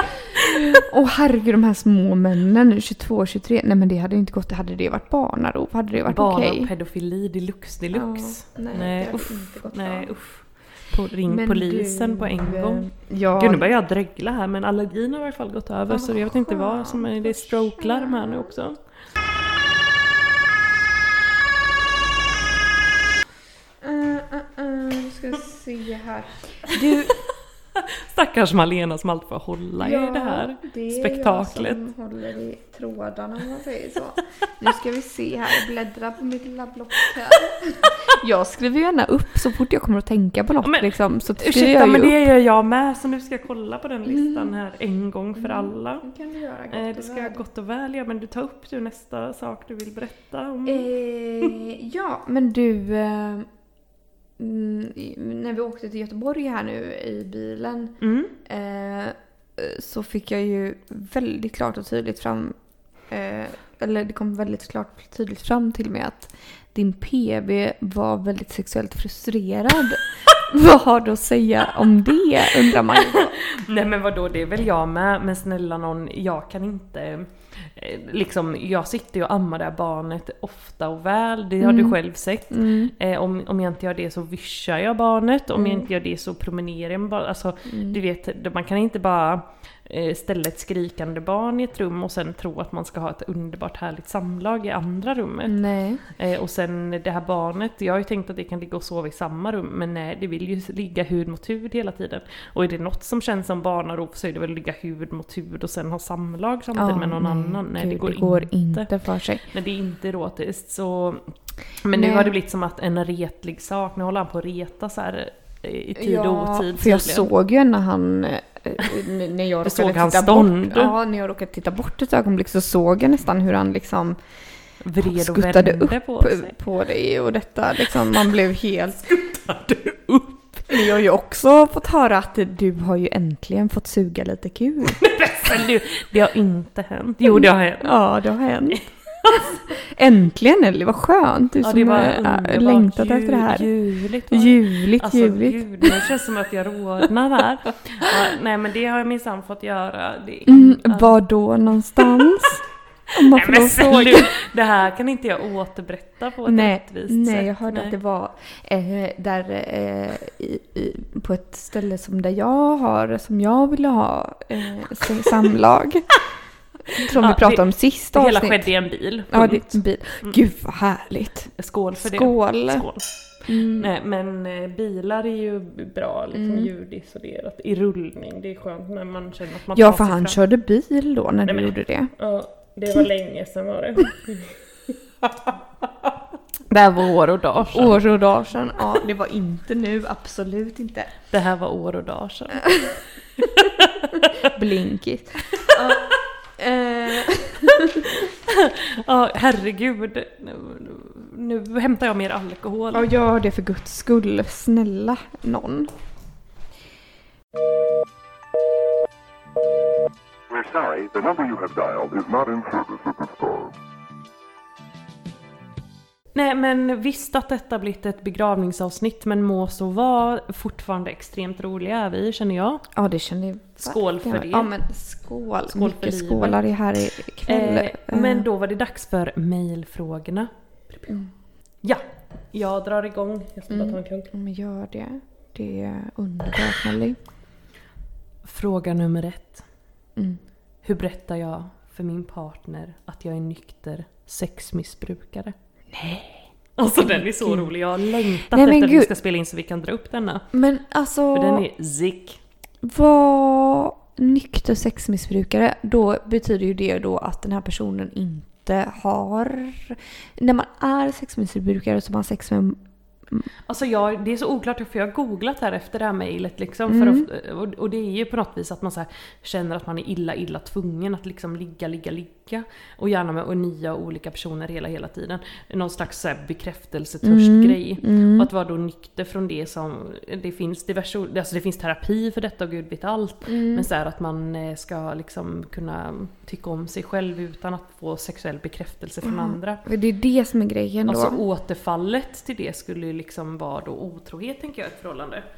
Åh herregud, de här små männen, 22, 23. Nej men det hade ju inte gått. Hade det varit barnarop hade det varit Barn okej. och pedofili deluxe deluxe. Ja, nej, det hade inte gått nej bra. usch. På, ring Men polisen du, på en eh, gång. Ja. Gud nu börjar jag dregla här men allergin har i alla fall gått över Ja, så jag vet inte vad som är, det är skönt. stroke-larm här nu också. Eh, eh, eh, nu ska jag se här. Du, Stackars Malena som alltid får hålla i det här det är spektaklet. jag som håller i trådarna om man säger så. Nu ska vi se här, jag bläddrar på mitt lilla block här. Jag skriver ju gärna upp så fort jag kommer att tänka på något Men, liksom. Så skriver Ursäkta jag ju men upp. det gör jag Mm. med så nu ska jag kolla på den listan här en gång för alla. Det kan du göra gott Eh, och det ska väl. jag gott och väl göra men du tar upp du nästa sak du vill berätta om. Eh, ja, men du... Eh, mm, i- när vi åkte till Göteborg här nu i bilen Mm. eh, så fick jag ju väldigt klart och tydligt fram... Eh, eller det kom väldigt klart och tydligt fram till mig att din PB var väldigt sexuellt frustrerad. Vad har du att säga om det undrar man ju. då. Nej men vadå, det är väl jag med. Men snälla någon, jag kan inte... eh, Liksom, jag sitter ju och ammar det här barnet ofta och väl, det har du själv sett. Eh, om, om jag inte gör det så vischar jag barnet, om jag inte gör det så promenerar jag med barnet. Alltså, du vet, man kan inte bara eh, ställa ett skrikande barn i ett rum och sen tro att man ska ha ett underbart härligt samlag i andra rummet. Nej. Eh, och sen det här barnet, jag har ju tänkt att det kan ligga och sova i samma rum men nej, det vill ju ligga hud mot hud hela tiden. Och är det något som känns som barnarop så är det väl att ligga hud mot hud och sen ha samlag samtidigt med någon nej, annan. Nej, gud, det, går inte. inte. för sig. Nej, det är inte erotiskt så... Men nu Nej. har det blivit som att en retlig sak, nu håller han på att reta så här eh, i tid och otid för jag tydligen. såg ju när han... eh, n- När jag råkade såg hans titta stånd. bort, ja, när jag råkade titta bort ett ögonblick så såg jag nästan hur han liksom Vred och skuttade vände upp på sig. på dig och detta liksom, man blev helt... Skuttade upp? Jag har ju också fått höra att du har ju äntligen fått suga lite kul. Men du, det har inte hänt. Jo det har hänt. Ja, det har hänt. Äntligen Ellie, vad skönt! Du Ja, som det var har äh, underbart. längtat efter det Ju- här. Ljuvligt var det. Ljuvligt, Alltså ljuvligt. gud, det känns som att jag rodnar här. Ja, nej men det har jag minsann fått göra. Det är Mm, ja. var då någonstans? Om man Nej får lov men att fråga. sluta! Det här kan inte jag återberätta på ett Nej, rättvist sätt. nej, jag hörde att det var... var eh, där eh, i, i, på ett ställe som där jag har, som jag ville ha eh, se- samlag. som Ja, vi det- pratade om sista Det hela avsnittet. skedde Mm. i en bil. Ja, punkt. det är en bil. Gud vad härligt. Skål för Skål. Mm. det. Skål. Nej, men eh, bilar är ju bra liksom ljudisolerat i rullning. Det är skönt när man känner att man Ja, tar för sig han fram. körde bil då när du men- gjorde det. Ja, det var länge sedan var det. Det här var år och dagar sedan. År och dagar sedan. Ja, det var inte nu. Absolut inte. Det här var år och dagar sedan. Blinkigt. eh, Ja, herregud. Nu, nu hämtar jag mer alkohol. Ja, gör det för guds skull. Snälla någon. We're sorry, the number you have dialed is not in service at this time. Nej, men visst att detta blivit ett begravningsavsnitt, men må så vara. Fortfarande extremt roliga är vi, känner jag. Ja, det känner jag. Skål för det. Ja, men skål. Skål för Mycket livet. skålar är här ikväll. Eh, men då var det dags för mejlfrågorna. Ja, jag drar igång. Jag ska bara Mm. ta en klunk. Ja, men gör det. Det är underbart Nelly. Fråga nummer ett. Mm. Hur berättar jag för min partner att jag är nykter sexmissbrukare? Nej! Alltså den är så rolig, jag har längtat Nej, men efter att vi gud. ska spela in så vi kan dra upp denna. Men alltså, För den är zick. vad nykter sexmissbrukare, då betyder ju det då att den här personen inte har... När man är sexmissbrukare så har man sex med... Alltså jag, det är så oklart för jag har googlat här efter det här mejlet liksom. För att, och, och det är ju på något vis att man så här känner att man är illa, illa tvungen att liksom ligga, ligga, ligga. Och gärna med och nya och olika personer hela, hela tiden. Någon slags så här bekräftelsetörstgrej. Och att vara då nykter från det som, det finns diverse, o- alltså det finns terapi för detta och gud vet allt. Men så här att man eh, ska liksom kunna tycka om sig själv utan att få sexuell bekräftelse från andra. Det är det som är grejen då. Alltså återfallet till det skulle ju liksom vara då otrohet tänker jag i ett förhållande.